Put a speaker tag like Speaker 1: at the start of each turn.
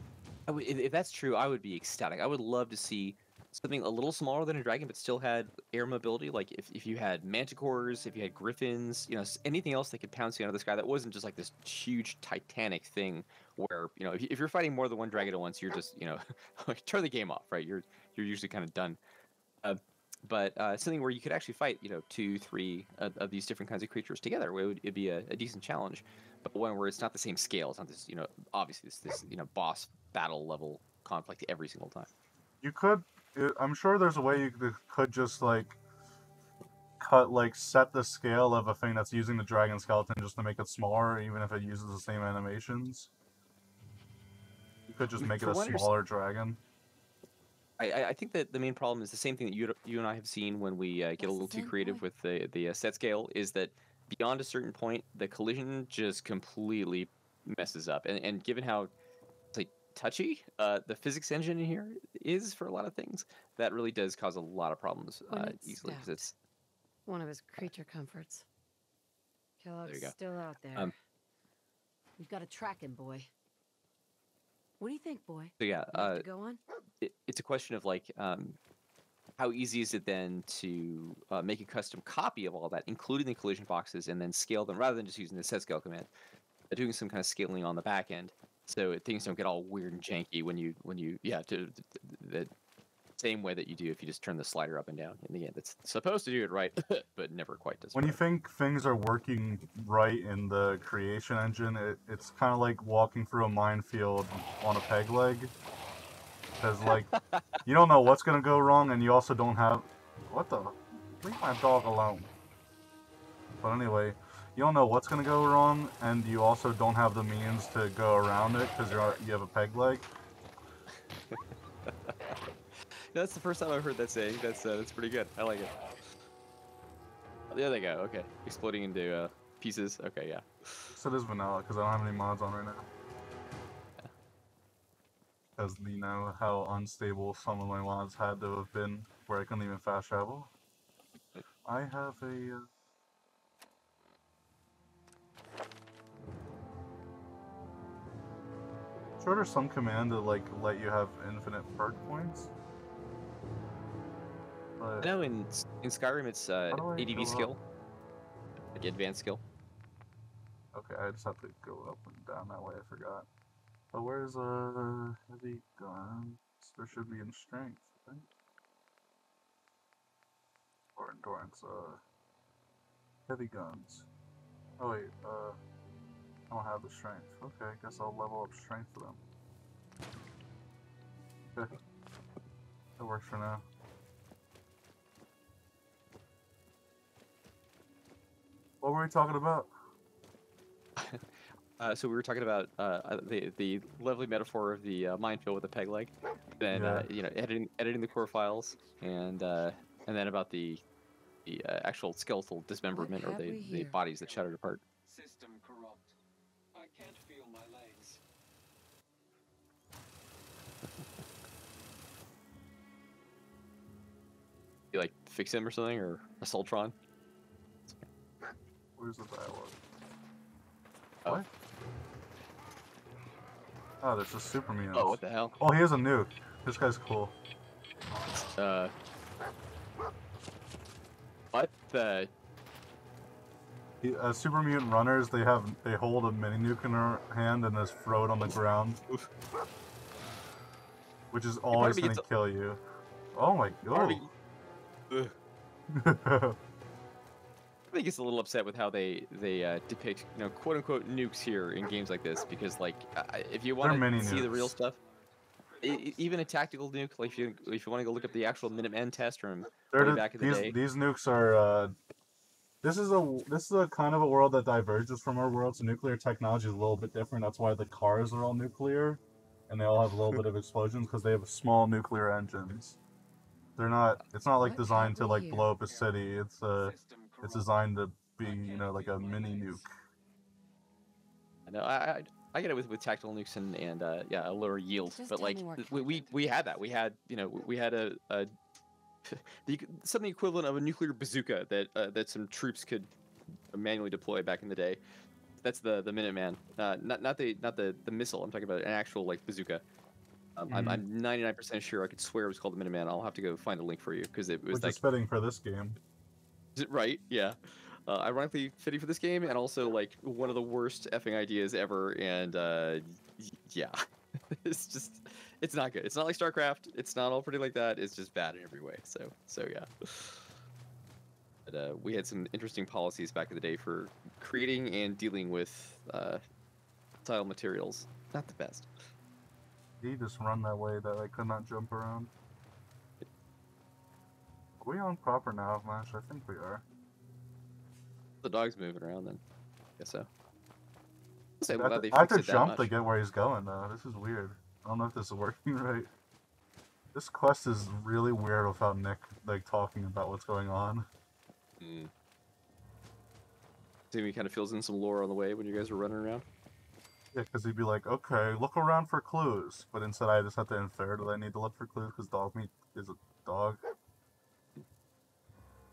Speaker 1: I would, if, if that's true, I would be ecstatic. I would love to see something a little smaller than a dragon, but still had air mobility. Like if, if you had manticores, if you had griffins, you know, anything else that could pounce you out of the sky that wasn't just like this huge titanic thing where, you know, if, if you're fighting more than one dragon at once, you're just, you know, like turn the game off, right? You're you're usually kind of done. Uh, but uh, something where you could actually fight, you know, two, three of, of these different kinds of creatures together, it would it'd be a, a decent challenge. But one where it's not the same scale. It's not this, you know, obviously this, this you know, boss battle level conflict every single time.
Speaker 2: You could. It- I'm sure there's a way you could, could just like cut like set the scale of a thing that's using the dragon skeleton just to make it smaller, even if it uses the same animations. You could just
Speaker 1: Mm,
Speaker 2: make it a smaller dragon.
Speaker 1: I, I- I think that the main problem is the same thing that you you and I have seen when we uh, get a little too creative with the the uh, set scale is that beyond a certain point the collision just completely messes up and and given how it's like touchy uh, the physics engine in here is for a lot of things that really does cause a lot of problems uh, easily because it's
Speaker 3: One of his creature comforts. Kellogg's still out there.
Speaker 1: Um,
Speaker 3: We've got to track him, boy. What do you think, boy?
Speaker 1: so yeah uh,
Speaker 3: to go on?
Speaker 1: it, it's a question of like um, how easy is it then to uh, make a custom copy of all that, including the collision boxes, and then scale them rather than just using the set scale command, uh, doing some kind of scaling on the back end, so things don't get all weird and janky when you when you yeah to the, same way that you do if you just turn the slider up and down in the end. It's supposed to do it right, but never quite does.
Speaker 2: When you think things are working right in the creation engine, it, it's kind of like walking through a minefield on a peg leg. Because, like, you don't know what's going to go wrong, and you also don't have. What the? Leave my dog alone. But anyway, you don't know what's going to go wrong, and you also don't have the means to go around it because you have a peg leg.
Speaker 1: that's the first time I've heard that saying. That's uh, that's pretty good. I like it. There they go. Okay, exploding into uh, pieces. Okay, yeah.
Speaker 2: So it is vanilla because I don't have any mods on right now. Because you know how unstable some of my mods had to have been, where I couldn't even fast travel. I have a. Uh... Sure, there's some command to like let you have infinite perk points.
Speaker 1: I
Speaker 2: But
Speaker 1: know in in Skyrim it's uh,
Speaker 2: How do I go
Speaker 1: ADV
Speaker 2: up?
Speaker 1: skill, like advanced skill.
Speaker 2: okay, I just have to go up and down that way. I forgot. But where's uh heavy guns? There should be in strength, I think. Or endurance. Uh, heavy guns. Oh wait, uh, I don't have the strength. Okay, I guess I'll level up strength for them. Okay, that works for now. What were we talking about?
Speaker 1: Uh, so we were talking about uh, uh, the the lovely metaphor of the uh, minefield with a peg leg, then uh, you know editing editing the core files, and uh, and then about the the uh, actual skeletal dismemberment or the, the bodies that shattered apart.
Speaker 4: System
Speaker 1: fix him or something or a Soltron?
Speaker 2: Where's the dialogue?
Speaker 1: Oh.
Speaker 2: What? Oh, there's just super mutants.
Speaker 1: Oh, what the hell?
Speaker 2: Oh, he has a nuke. This guy's cool.
Speaker 1: Uh, what the?
Speaker 2: He, uh, super mutant runners, they have they hold a mini nuke in their hand and just throw it on the ground, which is always gonna kill you. Oh my
Speaker 1: Part of me- Ugh.
Speaker 2: god.
Speaker 1: I think it's a little upset with how they they uh, depict you know quote unquote nukes here in games like this because like I- if you want to see the real stuff, e- even a tactical nuke like if you if you want to go look up the actual Minuteman test room, way
Speaker 2: the-
Speaker 1: back in the
Speaker 2: these
Speaker 1: day.
Speaker 2: these nukes are. Uh, this is a this is a kind of a world that diverges from our world. So nuclear technology is a little bit different. That's why the cars are all nuclear, and they all have a little bit of explosions because they have small nuclear engines. They're not. It's not like designed to like blow up a city. It's uh, it's designed to be you know like a mini nuke.
Speaker 1: I know I, I I get it with with tactical nukes and and uh, yeah a lower yield,
Speaker 3: Just
Speaker 1: but like
Speaker 3: me more
Speaker 1: th- we, we we had that we had you know we had a, a the, something equivalent of a nuclear bazooka that uh, that some troops could manually deploy back in the day. That's the the Minuteman, uh, not not the not the the missile. I'm talking about an actual like bazooka. Um, I'm,
Speaker 2: Mhm.
Speaker 1: I'm 99% sure I could swear it was called the Minuteman. I'll have to go find a link for you because it was
Speaker 2: Which
Speaker 1: like
Speaker 2: is fitting for this game.
Speaker 1: is it right? Yeah. Uh, ironically fitting for this game, and also like one of the worst effing ideas ever. And uh, yeah, it's just it's not good. It's not like StarCraft. It's not all pretty like that. It's just bad in every way. So so yeah. But uh, we had some interesting policies back in the day for creating and dealing with uh, tile materials. Not the best.
Speaker 2: He just run that way that I could not jump around. Are we on proper now, Mash? I think we are.
Speaker 1: The dog's moving around. Then I guess so. Say,
Speaker 2: I have to, I have to jump to get where he's going, though. This is weird. I don't know if this is working right. This quest is really weird without Nick like talking about what's going on.
Speaker 1: Mm. Timmy kind of fills in some lore on the way when you guys were running around.
Speaker 2: Yeah, because he'd be like, "Okay, look around for clues," but instead I just have to infer that I need to look for clues because dog meat is a dog.